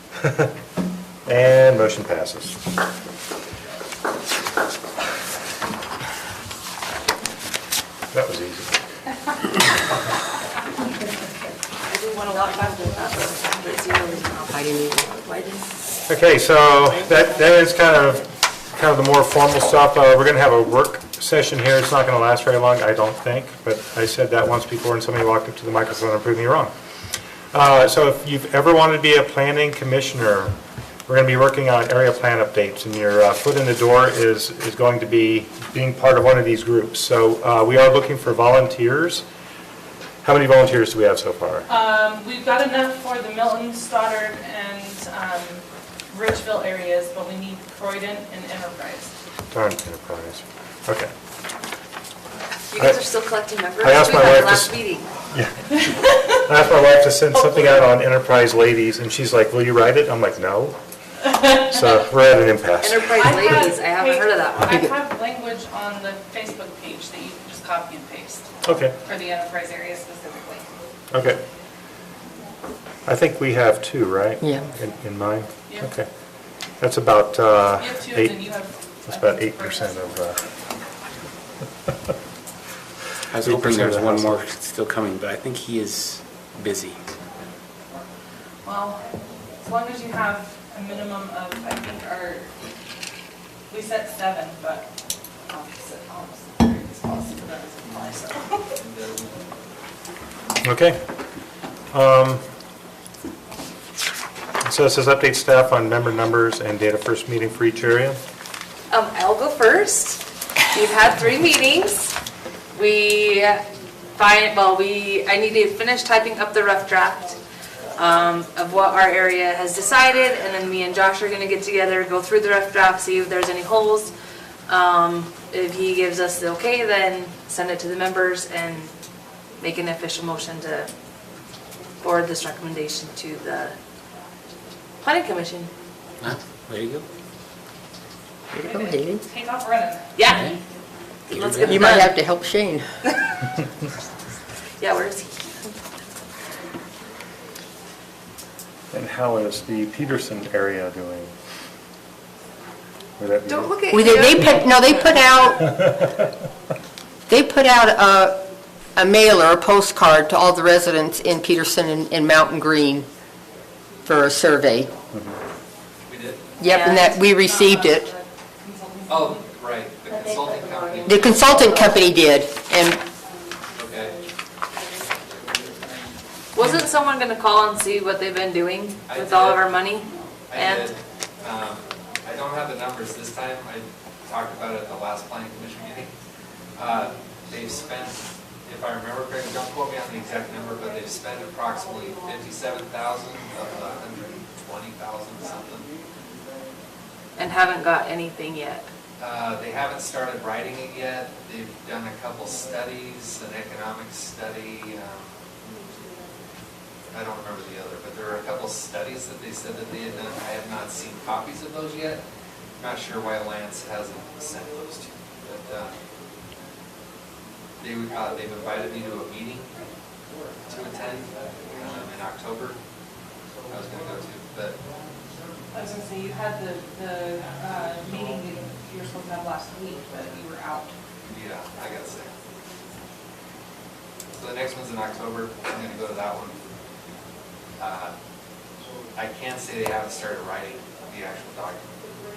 And motion passes. That was easy. I do want a lot of people, but zero is not fighting me. Why didn't- Okay, so that, that is kind of, kind of the more formal stuff. Uh, We're going to have a work session here. It's not going to last very long, I don't think, but I said that once before and somebody walked up to the microphone and proved me wrong. Uh, So if you've ever wanted to be a planning commissioner, we're going to be working on area plan updates, and your uh, foot in the door is, is going to be being part of one of these groups. So uh, we are looking for volunteers. How many volunteers do we have so far? Um, we've got enough for the Milton, Stoddard, and, um, Ridgeville areas, but we need Croydon and Enterprise. Darn enterprise. Okay. You guys are still collecting members? I asked my We wife had a to last s- meeting. I asked my wife to send something out on Enterprise Ladies, and she's like, will you write it? I'm like, no. So we're at an impasse. Enterprise Ladies, I haven't heard of that one. I have language on the Facebook page that you can just copy and paste Okay, for the Enterprise area specifically. okay. I think we have two, right? Yeah. In- In mine? Yeah. Okay. That's about uh, You have two, and then eight, you have. that's about eight percent of, uh, I was Eight hoping there percent of was the one household. more still coming, but I think he is busy. Well, as long as you have a minimum of, I think, our, we set seven, but opposite, opposite, it's possible that doesn't apply, so. okay. Um, So it says update staff on member numbers and data first meeting for each area. Um, I'll go first. We've had three meetings. We find, well, we, I need to finish typing up the rough draft um, of what our area has decided, and then me and Josh are gonna get together, go through the rough draft, see if there's any holes. Um, If he gives us the okay, then send it to the members and make an official motion to forward this recommendation to the planning commission. Huh? There you go. Here you go, Haley. Take off running. Yeah, let's get it You might done. have to help Shane. Yeah, where is he? And how is the Peterson area doing? Would that be- Don't look at Well, they- they put, no, they put out, they put out a, a mailer, a postcard to all the residents in Peterson and, and Mountain Green for a survey. We did? Yep, and that, we received it. Oh, right, the consulting company, The consultant company did, and okay. Wasn't someone gonna call and see what they've been doing I with all of did. our money? I And- did, um, I don't have the numbers this time, I talked about it at the last planning commission meeting. Uh, They've spent, if I remember correctly, don't quote me on the exact number, but they've spent approximately fifty-seven thousand of the hundred and twenty thousand something. And haven't got anything yet. Uh, They haven't started writing it yet. They've done a couple studies, an economic study. um, I don't remember the other, but there were a couple studies that they said that they had done. I have not seen copies of those yet. Not sure why Lance hasn't sent those to me, but uh, they, uh, they've invited me to a meeting to attend um, in October. I was going to go to, but I was gonna say, you had the, the, uh, meeting that you were supposed to have last week, but you were out. Yeah, I got sick. So the next one's in October, I'm gonna go to that one. Uh, I can not say they haven't started writing the actual document.